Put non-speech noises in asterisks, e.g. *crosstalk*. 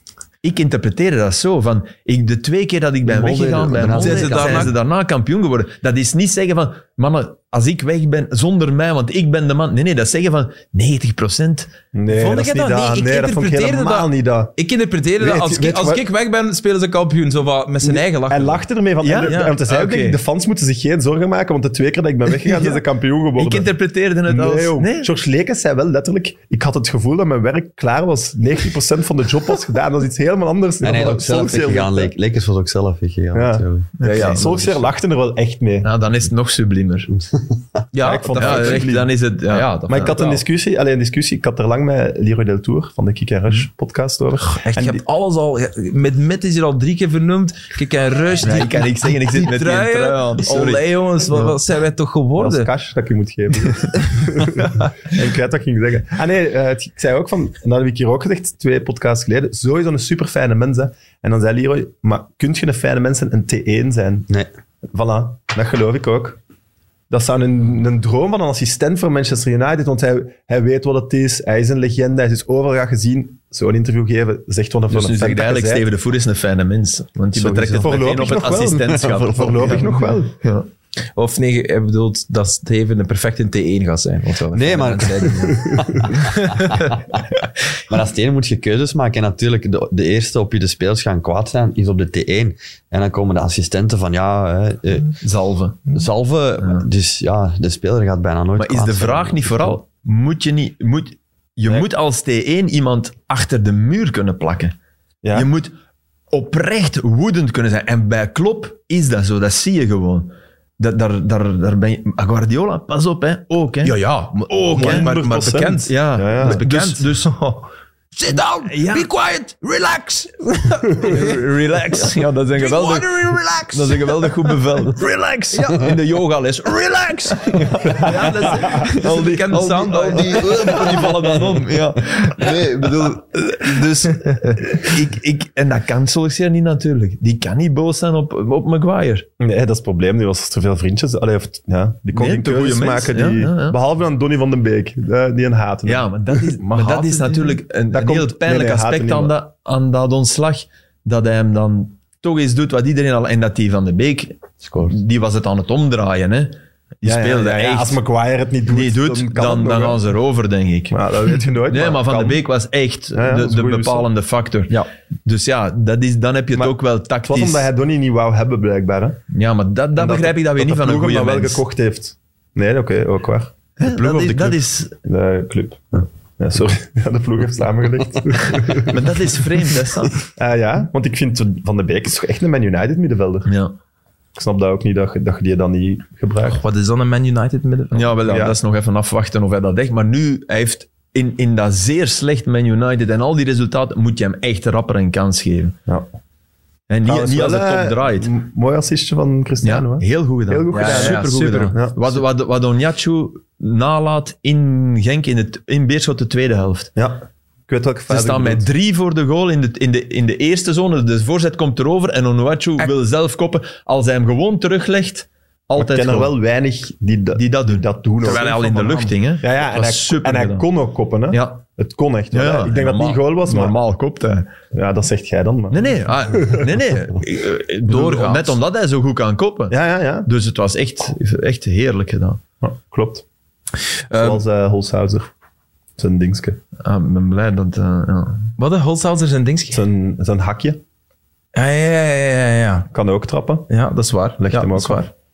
Ik interpreteerde dat zo. Van, ik, de twee keer dat ik ben Molde, weggegaan bij daarna Molde, zijn zijn ze ze, daarna- daarna kampioen geworden. Dat is niet zeggen van, mannen, als ik weg ben, zonder mij, want ik ben de man. Nee, nee, dat zeggen van 90 Nee, Vond ik dat is het niet dan? dat. Nee, ik Nee, dat vond ik interpreteerde helemaal dat- niet dat. Ik interpreteerde dat Weet- als, weet ik, als wat- ik weg ben, spelen ze kampioen. Zo van, met zijn eigen Hij lachen. lachte ermee van. Ja? En, de, Ja. Ah, en te zeggen, Oké. denk ik, de fans moeten zich geen zorgen maken, want de twee keer dat ik ben *laughs* weggegaan, zijn ze kampioen geworden. Ik interpreteerde het Nee, als... joh. Nee, George Lekes zei wel letterlijk, ik had het gevoel dat mijn werk klaar was. 90% van de job was gedaan. Dat is iets helemaal anders. En hij is ook zelf weggegaan. Ja, Leek- Lekers was ook zelf weggegaan. Ja. natuurlijk. ja, Solskjaer lachte er wel echt mee. nou, dan is het *laughs* nog subliemer. Ja, ik vond dat Ja, dat vind ik echt, dan is het... Ja, ja, dat Maar ik had een discussie, alleen een discussie, ik had er lang met Leroy Deltour van de Kick and Rush podcast over. Echt, je En hebt alles al... je- Met Met is hier al drie keer vernoemd. Kijk, en Rush, die, ik kan niks zeggen, ik zit die met die truien. trui aan. Sorry. Olé, jongens, wat, wat zijn wij toch Dat was geworden? cash dat ik je moet geven. en ik weet wat ik ging zeggen. Ah nee, eh, het- ik zei ook van, en dat heb ik hier ook gezegd, twee podcasts geleden, sowieso een super fijne mens. Hè. En dan zei Leroy, maar kunt je een fijne mens en een T1 zijn? Nee. Voilà, dat geloof ik ook. Dat zou een, een droom van een assistent voor Manchester United, want hij, hij weet wat het is, hij is een legende, hij is overal gezien. Zo'n interview geven, zegt van een Dus van nu een zeg ik fan dat je eigenlijk, bent. Steven de Voer is een fijne mens. Want die Sowieso. betrekt het meteen op Voorlopig het nog wel. assistentschap. Voor- *laughs* voorlopig nog wel. Ja. Of nee, je bedoelt dat Steven een perfecte T1 gaat zijn. of zo. Nee, maar- Maar als trainer moet je keuzes maken. En natuurlijk, de, de eerste op wie de spelers gaan kwaad zijn, is op de T1. En dan komen de assistenten van, ja, hè, eh, Zalven. zalven. Dus ja, de speler gaat bijna nooit Maar is kwaad de zijn. vraag niet vooral, moet je niet... Moet, je moet als T1 iemand achter de muur kunnen plakken. Ja. Je moet oprecht woedend kunnen zijn. En bij Klop is dat zo, dat zie je gewoon. Dat, daar, daar, daar ben je... Guardiola, pas op, hè. Ook, hè. Ja, ja. Maar, Ook, hè. maar, maar, maar 100%. bekend. Ja, oh. Ja, ja. dat is bekend. Dus, *laughs* dus sit down, Ja. be quiet, relax. Relax. Ja, dat is een Drink geweldig... water and relax. Dat is een geweldig goed bevel. *laughs* Relax! In de yogales. Relax! ja, dat *laughs* is, al die, al die- al die, *laughs* Die vallen dan om, ja. Nee, ik bedoel... Dus... Ik, ik, en dat kan Solskjaer niet natuurlijk. Die kan niet boos zijn op, op Maguire. Nee, dat is het probleem. Die was te veel vriendjes. Allee, of, ja, die kon Nee, geen te keuzes goede mens. maken. Ja, die, ja, ja. Behalve dan Donny van den Beek, eh, die een haten. Ja, maar dat is, maar dat haat is het natuurlijk een, Dat een komt- heel pijnlijk nee, nee, haat aspect het aan niet, dat, aan dat ontslag. Dat hij hem dan toch eens doet wat iedereen al... En dat die Van de Beek, die was het aan het omdraaien, hè. Die Ja, ja, speelde ja, ja. echt... Als McGuire het niet doet, niet doet, kan dan, het nog, dan hè. gaan ze erover, denk ik. Maar dat weet je nooit. Nee, maar Van kan. de Beek was echt ja, dat is de, een de goeie bepalende factor. Ja. Dus ja, dat is, dan heb je het Maar ook wel Het was tactisch. omdat hij Donny niet wou hebben, blijkbaar. Hè? En Ja, maar dat, dat begrijp ik dat weer niet van een ploeg hem goede dan wel mens. gekocht heeft. Nee, oké, ook waar. Hè, ploeg dat, of de is, club? dat is, De club. Ja, sorry, *laughs* Ja, de ploeg heeft *laughs* samengelegd. maar dat *laughs* is vreemd, hè, Sam? Ah ja, want ik vind Van de Beek is toch echt een Man United middenvelder. Ja, Ik snap dat ook niet, dat je, dat je die dan niet gebruikt. Wat is dan een Man United middenveld? ja, wel, ja, Ja. dat is nog even afwachten of hij dat echt. Maar nu, hij heeft in, in dat zeer slecht Man United en al die resultaten, moet je hem echt rapper een kans geven. Ja. En niet, Trouwens, niet als wel, het eh, top draait. m- Mooi assistje van Cristiano. Ja, hè? heel goed gedaan. Heel goed Ja, gedaan. ja, ja, Supergoed super gedaan. Wat, wat, wat Onyachu nalaat in Genk, in, het, in Beerschot de tweede helft. Ja. Ik weet welke Ze fase staan je bedoelt. met drie voor de goal in de, in de, in de eerste zone. De voorzet komt erover en Onuachu wil zelf koppen. Als hij hem gewoon teruglegt, Maar Ik altijd ken er goal. wel weinig die, da- die dat doen. dat doen. ook. Terwijl hij al in de lucht ging. Hè. Ja, ja en, Dat hij, was super en hij gedaan. kon ook koppen. Hè? Ja. Het kon echt. Ja, wel, hè. ja, ik denk dat normaal- het niet goal was, maar Normaal kopt hij. ja, dat zegt jij dan. Maar. Nee, nee. ah, *laughs* nee, nee. Door, Doorgaans. net omdat hij zo goed kan koppen. Ja, ja, ja. Dus het was echt, echt heerlijk gedaan. Ja, klopt. Ehm, Zoals eh Holshouser. Zijn dingske. Ah, Ik ben blij dat... eh, ja. Wat een Holzhauser zijn ding. Zijn, zijn hakje. Ja, ja, ja, ja, ja, ja. Kan ook trappen. Ja, dat is waar. Legt ja, hem dat ook is waar.